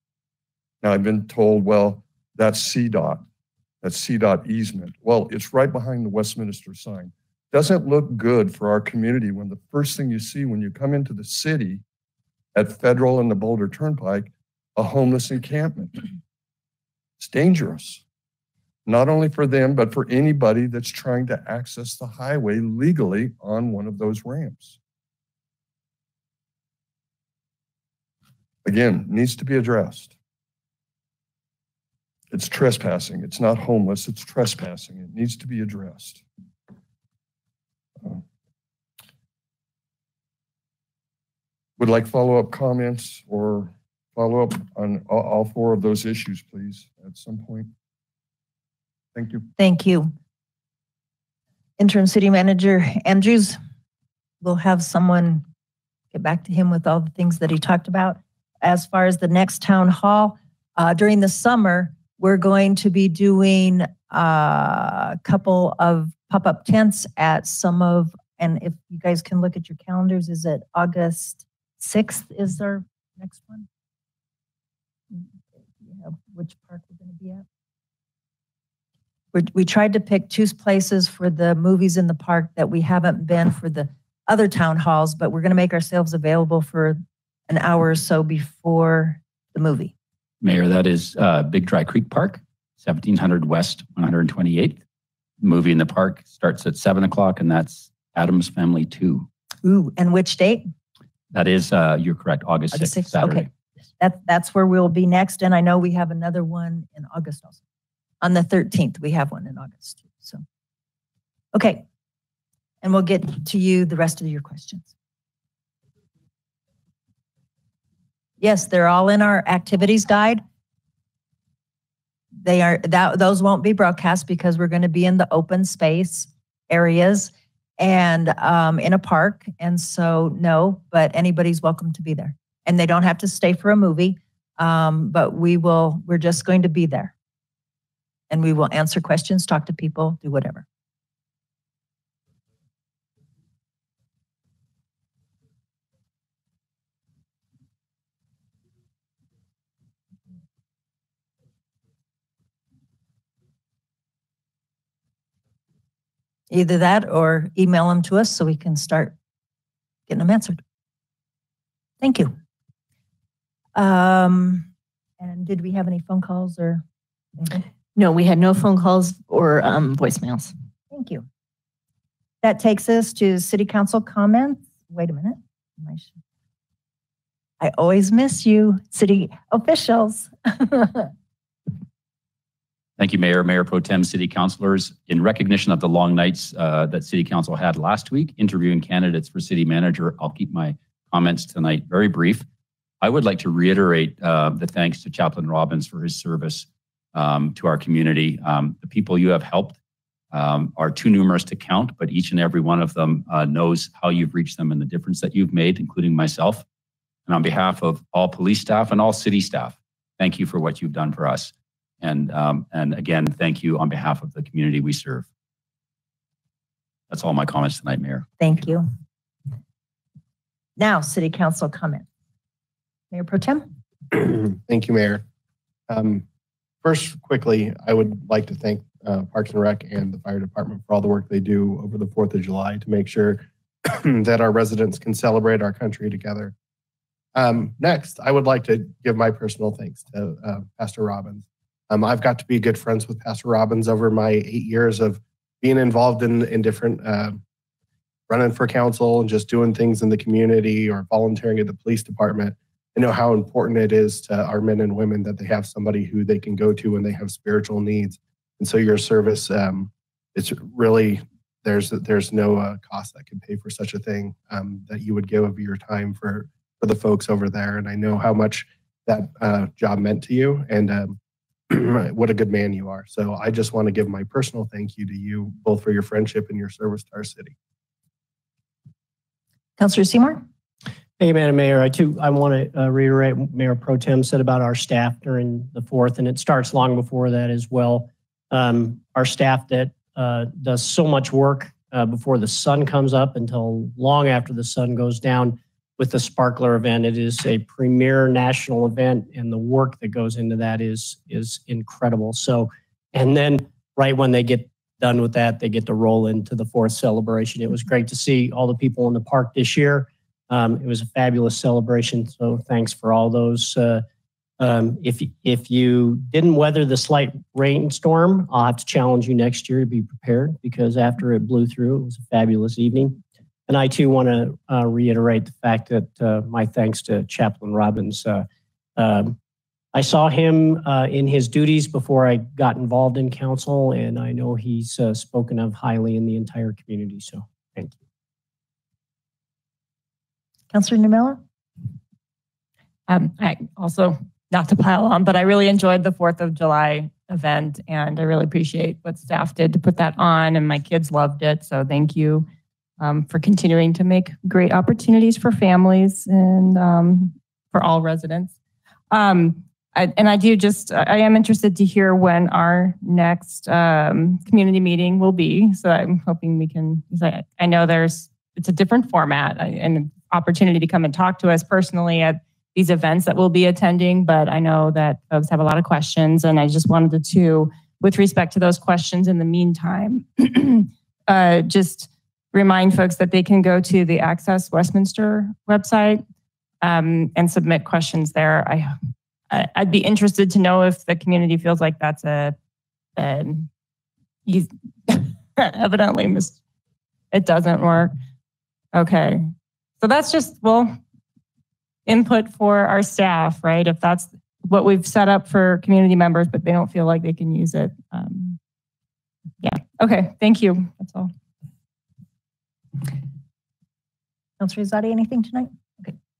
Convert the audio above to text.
Now, I've been told, well, that's CDOT, that's CDOT easement. Well, it's right behind the Westminster sign. Doesn't look good for our community when the first thing you see when you come into the city at Federal and the Boulder Turnpike, a homeless encampment. It's dangerous, not only for them, but for anybody that's trying to access the highway legally on one of those ramps. Again, needs to be addressed. It's trespassing. It's not homeless, it's trespassing. It needs to be addressed. Uh, Would like follow-up comments or follow-up on all, all four of those issues, please, at some point? Thank you. Thank you. Interim City Manager Andrews, we'll have someone get back to him with all the things that he talked about. As far as the next town hall, uh, during the summer, we're going to be doing a couple of pop-up tents at some of, and if you guys can look at your calendars, is it August 6th is our next one? Which park we're going to be at? We, we tried to pick two places for the movies in the park that we haven't been for the other town halls, but we're going to make ourselves available for an hour or so before the movie. Mayor, that is uh, Big Dry Creek Park, 1700 West 128th. Movie in the park starts at 7 o'clock, and that's Addams Family 2. Ooh, and which date? That is, uh, you're correct, August August 6th, 6th, Saturday. okay. That, that's where we'll be next. And I know we have another one in August also. On the 13th, we have one in August too. So, okay. And we'll get to you the rest of your questions. Yes, they're all in our activities guide. They are, that, those won't be broadcast because we're going to be in the open space areas and um, in a park. And so, no, but anybody's welcome to be there. And they don't have to stay for a movie. Um, but we will, we're just going to be there. And we will answer questions, talk to people, do whatever. Either that or email them to us so we can start getting them answered. Thank you. Um, and did we have any phone calls or? anything? No, we had no phone calls or um, voicemails. Thank you. That takes us to city council comments. Wait a minute. I should- I always miss you, city officials. Thank you, Mayor, Mayor Pro Tem, City Councilors. In recognition of the long nights uh, that City Council had last week interviewing candidates for City Manager, I'll keep my comments tonight very brief. I would like to reiterate uh, the thanks to Chaplain Robbins for his service um, to our community. Um, The people you have helped um, are too numerous to count, but each and every one of them uh, knows how you've reached them and the difference that you've made, including myself. And on behalf of all police staff and all city staff, thank you for what you've done for us. And, um, and again, thank you on behalf of the community we serve. That's all my comments tonight, Mayor. Thank you. Now, city council comment. Mayor Pro Tem? Thank you, Mayor. Um, First, quickly, I would like to thank uh, Parks and Rec and the fire department for all the work they do over the Fourth of July to make sure that our residents can celebrate our country together. Um, Next, I would like to give my personal thanks to uh, Pastor Robbins. Um, I've got to be good friends with Pastor Robbins over my eight years of being involved in, in different, uh, running for council and just doing things in the community or volunteering at the police department. I know how important it is to our men and women that they have somebody who they can go to when they have spiritual needs. And so your service, um, it's really, there's, there's no uh, cost that can pay for such a thing um, that you would give of your time for for the folks over there, and I know how much that uh, job meant to you, and um, what a good man you are. So I just want to give my personal thank you to you both for your friendship and your service to our city. Councillor Seymour? Thank you, Madam Mayor. I too, I want to uh, reiterate what Mayor Pro Tem said about our staff during the fourth, and it starts long before that as well. Um, our staff that uh, does so much work uh, before the sun comes up until long after the sun goes down with the Sparkler event. It is a premier national event, and the work that goes into that is is incredible. So, and then right when they get done with that, they get to roll into the fourth celebration. It was great to see all the people in the park this year. Um, it was a fabulous celebration. So thanks for all those. Uh, um, if if you didn't weather the slight rainstorm, I'll have to challenge you next year to be prepared because after it blew through, it was a fabulous evening. And I too want to uh, reiterate the fact that uh, my thanks to Chaplain Robbins. Uh, um, I saw him uh, in his duties before I got involved in council, and I know he's uh, spoken of highly in the entire community. So thank you. Councillor Nurmela? Um, I also, not to pile on, but I really enjoyed the Fourth of July event and I really appreciate what staff did to put that on and my kids loved it. So thank you um, for continuing to make great opportunities for families and um, for all residents. Um, I, and I do just, I am interested to hear when our next um, community meeting will be. So I'm hoping we can, I, I know there's, it's a different format and opportunity to come and talk to us personally at these events that we'll be attending. But I know that folks have a lot of questions, and I just wanted to, with respect to those questions in the meantime, uh, just remind folks that they can go to the Access Westminster website um, and submit questions there. I, I'd be interested to know if the community feels like that's a, a evidently it doesn't work. Okay. So that's just, well, input for our staff, right? If that's what we've set up for community members, but they don't feel like they can use it. Um, yeah. Okay. Thank you. That's all. Councillor Zadi, anything tonight? Okay.